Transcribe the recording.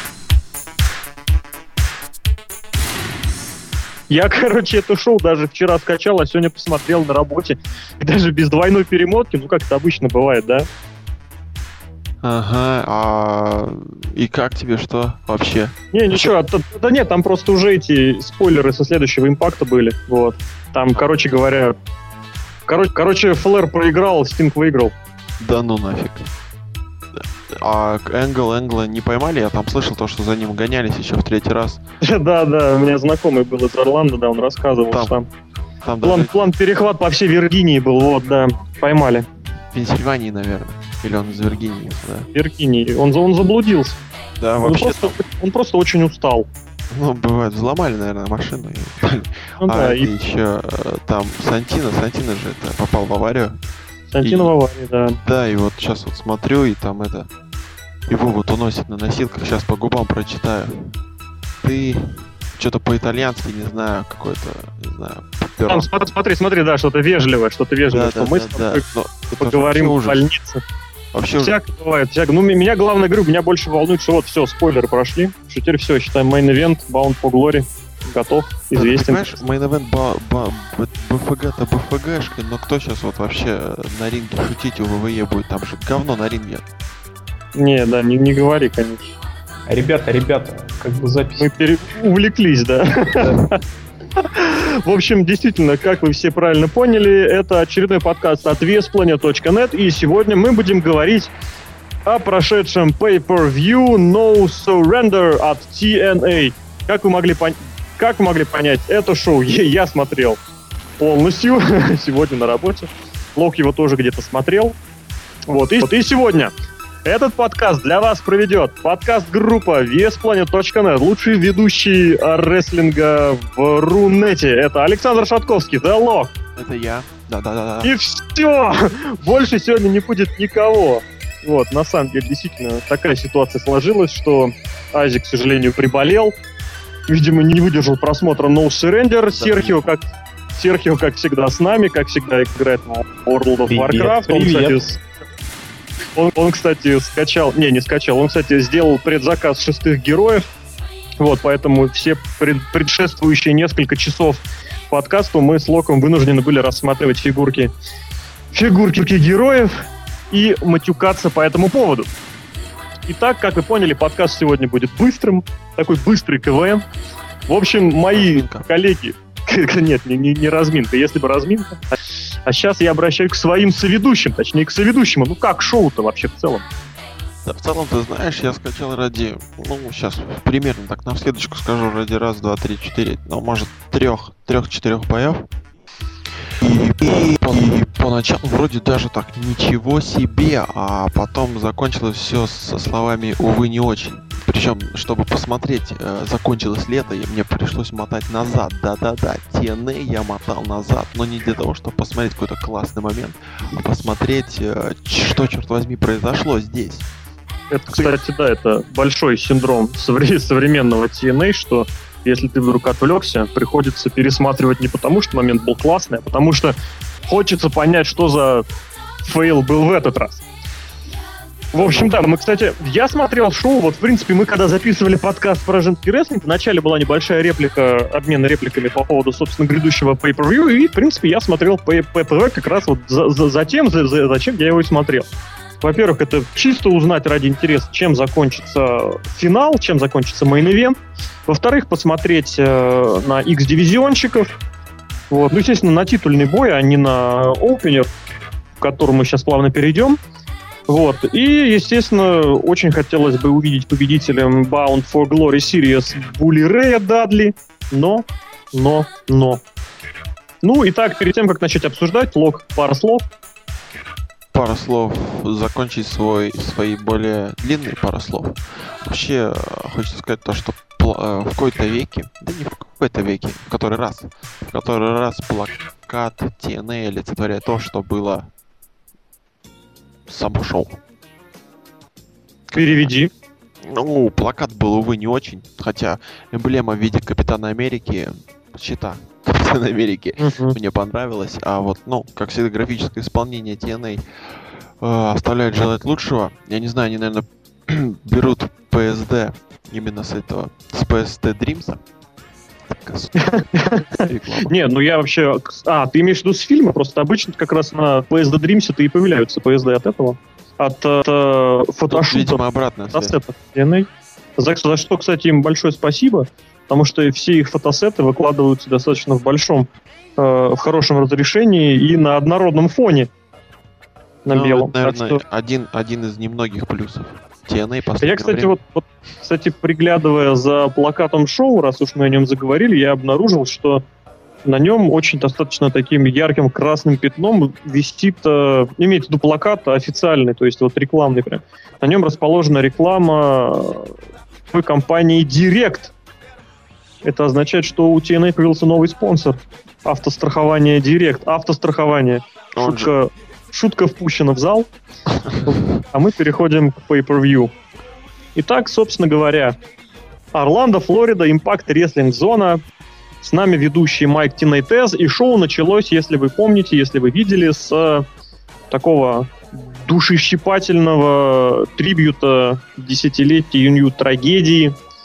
Я, короче, это шоу даже вчера скачал, а сегодня посмотрел на работе. И даже без двойной перемотки, ну, как это обычно бывает, да? Ага, а и как тебе что вообще? Не, ничего, а, да нет, там просто уже эти спойлеры со следующего импакта были, вот. Там, короче говоря, короче, короче, Флэр проиграл, Стинг выиграл. Да ну нафиг. А Энгл Энгла не поймали? Я там слышал то, что за ним гонялись еще в третий раз. Да, да, у меня знакомый был из Орландо, да, он рассказывал, там, что там, там план, даже... план перехват по всей Виргинии был, вот, да, поймали. Пенсильвании, наверное. Или он из Виргинии, да. Виргинии. Он, он заблудился. Да, он вообще просто, он просто очень устал. Ну, бывает, взломали, наверное, машину. Ну, а да, и... еще э, там Сантина, Сантина же это попал в аварию. Сантина и... в аварии, да. Да, и вот сейчас вот смотрю, и там это... Его вот уносит на носилках, сейчас по губам прочитаю. Ты что-то по-итальянски, не знаю, какой-то, не знаю. Там, смотри, смотри, да, что-то вежливое, что-то вежливое, да, что да, мы да, с тобой да. поговорим в больнице. Вообще всяк уже... бывает, всяк. Ну, меня, главное, говорю, меня больше волнует, что вот все, спойлеры прошли, что теперь все, считаем, event, Bound for Glory, готов, известен. Понимаешь, main event БФГ-то БФГшка, но кто сейчас вот вообще на ринге шутить у ВВЕ будет? Там же говно на ринге. Не, да, не, не говори, конечно. Ребята, ребята, как бы запись. Мы пере... увлеклись, да. В общем, действительно, как вы все правильно поняли, это очередной подкаст от vesplanet.net, и сегодня мы будем говорить о прошедшем Pay-Per-View No Surrender от TNA. Как вы могли, пон... как вы могли понять, это шоу я смотрел полностью сегодня на работе. Лок его тоже где-то смотрел. Вот, и, вот, и сегодня этот подкаст для вас проведет подкаст-группа VSPlanet.net, лучший ведущий рестлинга в Рунете. Это Александр Шатковский, The Lock. Это я. Да-да-да. И все! Больше сегодня не будет никого. Вот, на самом деле, действительно, такая ситуация сложилась, что Азик, к сожалению, приболел. Видимо, не выдержал просмотра No Surrender. Да, Серхио, как Серхио, как всегда, с нами, как всегда, играет в World of Warcraft. Привет. Он, кстати, он, он, кстати, скачал, не, не скачал, он, кстати, сделал предзаказ шестых героев, вот, поэтому все пред, предшествующие несколько часов подкасту мы с Локом вынуждены были рассматривать фигурки, фигурки героев и матюкаться по этому поводу. Итак, как вы поняли, подкаст сегодня будет быстрым, такой быстрый КВН. В общем, мои коллеги... Нет, не, не, не разминка. Если бы разминка... А сейчас я обращаюсь к своим соведущим, точнее, к соведущему. Ну как шоу-то вообще в целом? Да, в целом, ты знаешь, я скачал ради, ну, сейчас примерно так на следующку скажу, ради раз, два, три, четыре, ну, может, трех, трех-четырех боев. И, поначалу вроде даже так ничего себе, а потом закончилось все со словами увы не очень. Причем, чтобы посмотреть, э, закончилось лето, и мне пришлось мотать назад. Да-да-да, TNA я мотал назад, но не для того, чтобы посмотреть какой-то классный момент, а посмотреть, э, что, черт возьми, произошло здесь. Это, кстати, да, это большой синдром современного TNA, что если ты вдруг отвлекся, приходится пересматривать не потому, что момент был классный, а потому что хочется понять, что за фейл был в этот раз. В общем, да, мы, кстати, я смотрел шоу, вот, в принципе, мы когда записывали подкаст про женский рестлинг, вначале была небольшая реплика, обмен репликами по поводу, собственно, грядущего pay-per-view, и, в принципе, я смотрел pay-per-view как раз вот за, за, за тем, за, за, зачем я его и смотрел. Во-первых, это чисто узнать ради интереса, чем закончится финал, чем закончится мейн-ивент. Во-вторых, посмотреть э, на X-дивизионщиков. Вот. Ну, естественно, на титульный бой, а не на опенер, к которому мы сейчас плавно перейдем. Вот. И, естественно, очень хотелось бы увидеть победителем Bound for Glory Series Були Рэя Дадли, но, но, но. Ну, и так, перед тем, как начать обсуждать, лог пара слов. Пара слов, закончить свой, свои более длинные пара слов. Вообще, хочется сказать то, что э, в какой-то веке, да не в какой-то веке, в который раз, в который раз плакат TNA олицетворяет то, что было само шоу. Переведи. Ну, плакат был, увы, не очень. Хотя эмблема в виде Капитана Америки, щита Капитана Америки, uh-huh. мне понравилось. А вот, ну, как всегда, графическое исполнение TNA э, оставляет желать лучшего. Я не знаю, они, наверное, берут PSD именно с этого, с PSD Dreams. Не, ну я вообще... А, ты имеешь в виду с фильма? Просто обычно как раз на PSD Dreams это и появляются PSD от этого. От, от э, фотошута. Видимо, обратно. За что, кстати, им большое спасибо, потому что все их фотосеты выкладываются достаточно в большом, э, в хорошем разрешении и на однородном фоне. На ну, белом. Это, наверное, что... один, один из немногих плюсов. TNA Я, кстати, время. вот, вот, кстати, приглядывая за плакатом шоу, раз уж мы о нем заговорили, я обнаружил, что на нем очень достаточно таким ярким красным пятном висит, э, имеется в виду плакат официальный, то есть вот рекламный прям. На нем расположена реклама той компании Direct. Это означает, что у TNA появился новый спонсор. Автострахование Direct. Автострахование. Шутка, шутка впущена в зал. А мы переходим к Pay-Per-View. Итак, собственно говоря, Орландо, Флорида, Impact Wrestling зона. С нами ведущий Майк Тинайтез. И шоу началось, если вы помните, если вы видели, с э, такого душещипательного трибюта десятилетия юнью трагедии.